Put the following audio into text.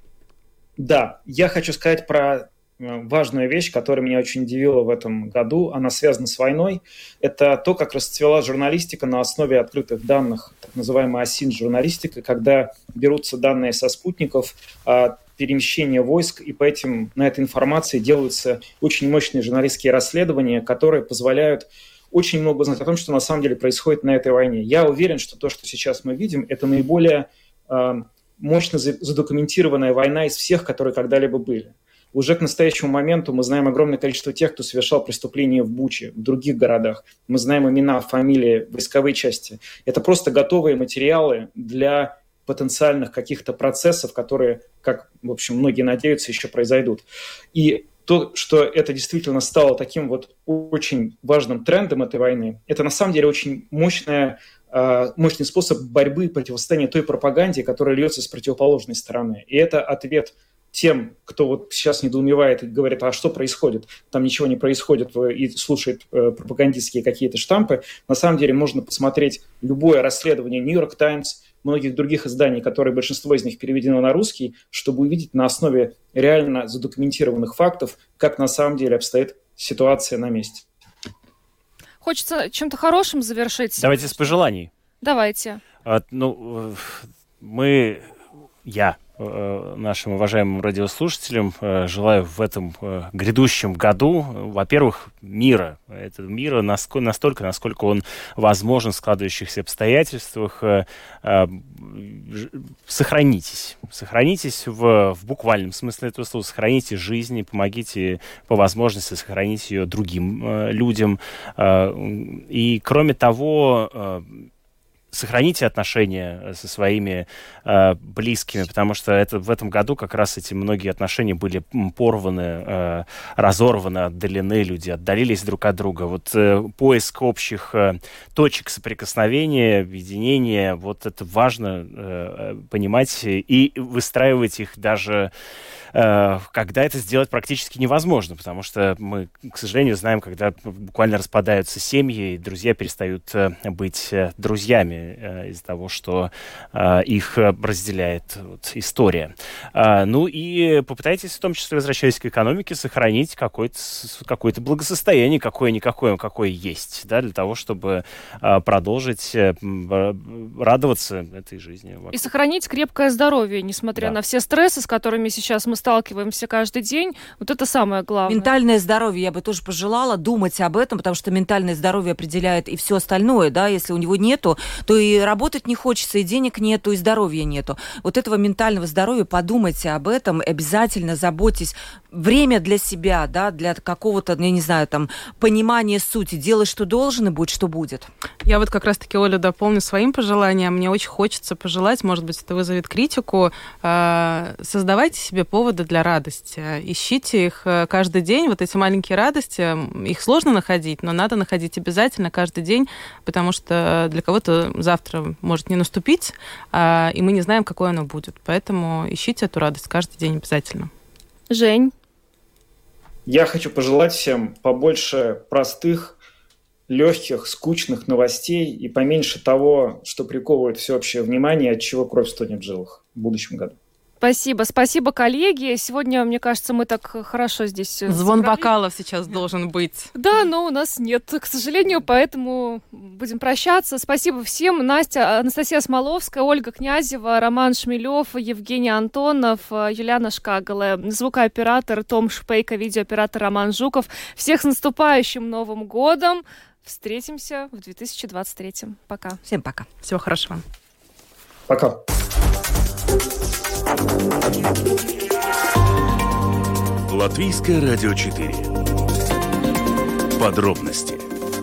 Да, я хочу сказать про э, важную вещь, которая меня очень удивила в этом году. Она связана с войной. Это то, как расцвела журналистика на основе открытых данных, так называемая осин-журналистика, когда берутся данные со спутников, а перемещения войск, и по этим, на этой информации делаются очень мощные журналистские расследования, которые позволяют очень много знать о том, что на самом деле происходит на этой войне. Я уверен, что то, что сейчас мы видим, это наиболее э, мощно задокументированная война из всех, которые когда-либо были. Уже к настоящему моменту мы знаем огромное количество тех, кто совершал преступления в Буче, в других городах. Мы знаем имена, фамилии, войсковые части. Это просто готовые материалы для потенциальных каких-то процессов, которые, как, в общем, многие надеются, еще произойдут. И то, что это действительно стало таким вот очень важным трендом этой войны, это на самом деле очень мощная а, мощный способ борьбы и противостояния той пропаганде, которая льется с противоположной стороны. И это ответ тем, кто вот сейчас недоумевает и говорит, а что происходит? Там ничего не происходит и слушает э, пропагандистские какие-то штампы. На самом деле можно посмотреть любое расследование Нью-Йорк Таймс, многих других изданий, которые большинство из них переведено на русский, чтобы увидеть на основе реально задокументированных фактов, как на самом деле обстоит ситуация на месте. Хочется чем-то хорошим завершить. Давайте с пожеланий. Давайте. А, ну, мы, я Э, нашим уважаемым радиослушателям э, желаю в этом э, грядущем году, во-первых, мира. Это мира настолько, насколько он возможен в складывающихся обстоятельствах. Сохранитесь. Сохранитесь в, в буквальном смысле этого слова. Сохраните жизнь и помогите по возможности сохранить ее другим людям. И кроме того, сохраните отношения э, со своими э, близкими, потому что это в этом году как раз эти многие отношения были порваны, э, разорваны, отдалены, люди отдалились друг от друга. Вот э, поиск общих э, точек соприкосновения, объединения, вот это важно э, понимать и выстраивать их даже Э, когда это сделать практически невозможно, потому что мы, к сожалению, знаем, когда буквально распадаются семьи, и друзья перестают э, быть э, друзьями из-за того, что их разделяет вот, история. Ну и попытайтесь, в том числе, возвращаясь к экономике, сохранить какое-то какое благосостояние, какое-никакое, какое есть, да, для того, чтобы продолжить радоваться этой жизни. И сохранить крепкое здоровье, несмотря да. на все стрессы, с которыми сейчас мы сталкиваемся каждый день. Вот это самое главное. Ментальное здоровье я бы тоже пожелала думать об этом, потому что ментальное здоровье определяет и все остальное, да, если у него нету, то и работать не хочется, и денег нету, и здоровья нету. Вот этого ментального здоровья, подумайте об этом, обязательно заботьтесь. Время для себя, да, для какого-то, я не знаю, там, понимания сути. Делай, что должен, и будь, что будет. Я вот как раз-таки, Оля, дополню своим пожеланием. Мне очень хочется пожелать, может быть, это вызовет критику, э, создавайте себе поводы для радости. Ищите их э, каждый день. Вот эти маленькие радости, их сложно находить, но надо находить обязательно каждый день, потому что для кого-то завтра может не наступить, а, и мы не знаем, какое оно будет. Поэтому ищите эту радость каждый день обязательно. Жень? Я хочу пожелать всем побольше простых, легких, скучных новостей и поменьше того, что приковывает всеобщее внимание, от чего кровь стонет в жилах в будущем году. Спасибо, спасибо, коллеги. Сегодня, мне кажется, мы так хорошо здесь... Э, Звон собрались. бокалов сейчас должен быть. Да, но у нас нет, к сожалению, поэтому будем прощаться. Спасибо всем. Настя, Анастасия Смоловская, Ольга Князева, Роман Шмелев, Евгений Антонов, Юлиана Шкагала, звукооператор Том Шпейко, видеооператор Роман Жуков. Всех с наступающим Новым годом! Встретимся в 2023. Пока. Всем пока. Всего хорошего. Пока. Латвийское радио 4. Подробности